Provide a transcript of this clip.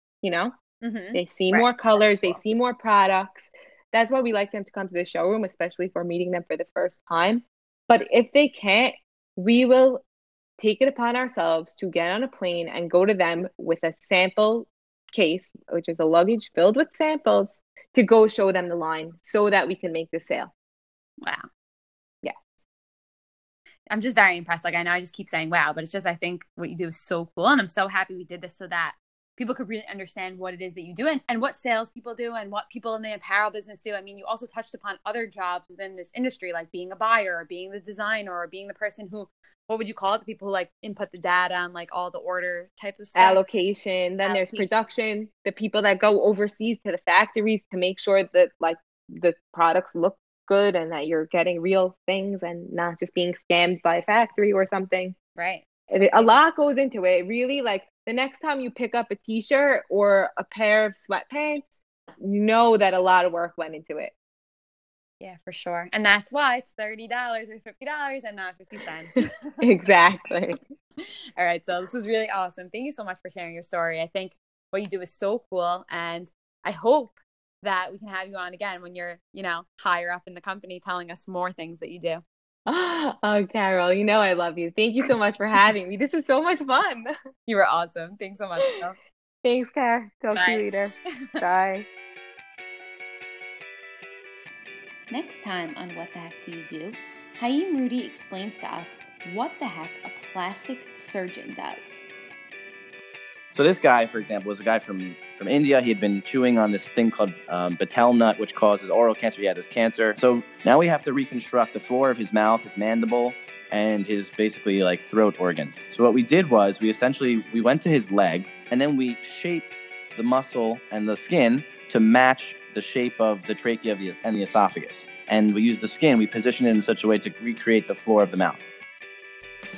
you know? Mm-hmm. They see right. more colors, cool. they see more products. That's why we like them to come to the showroom, especially for meeting them for the first time. But if they can't, we will take it upon ourselves to get on a plane and go to them with a sample case, which is a luggage filled with samples, to go show them the line so that we can make the sale. Wow. Yes. I'm just very impressed. Like I know I just keep saying wow, but it's just I think what you do is so cool. And I'm so happy we did this so that people could really understand what it is that you do and, and what salespeople do and what people in the apparel business do. I mean, you also touched upon other jobs within this industry, like being a buyer or being the designer or being the person who, what would you call it? The people who like input the data and like all the order types of stuff. Allocation. Then Allocation. there's production, the people that go overseas to the factories to make sure that like the products look good and that you're getting real things and not just being scammed by a factory or something. Right. a lot goes into it. Really, like the next time you pick up a t-shirt or a pair of sweatpants, you know that a lot of work went into it. Yeah, for sure. And that's why it's $30 or $50 and not 50 cents. exactly. All right. So this is really awesome. Thank you so much for sharing your story. I think what you do is so cool. And I hope that we can have you on again when you're, you know, higher up in the company telling us more things that you do. Oh, Carol, you know I love you. Thank you so much for having me. This was so much fun. You were awesome. Thanks so much. Thanks, Car. Talk Bye. to you later. Bye. Next time on What the Heck Do You Do, Haim Rudy explains to us what the heck a plastic surgeon does. So this guy, for example, was a guy from from India. He had been chewing on this thing called um, betel nut, which causes oral cancer. He had this cancer. So now we have to reconstruct the floor of his mouth, his mandible, and his basically like throat organ. So what we did was we essentially we went to his leg and then we shaped the muscle and the skin to match the shape of the trachea and the esophagus. And we used the skin, we positioned it in such a way to recreate the floor of the mouth.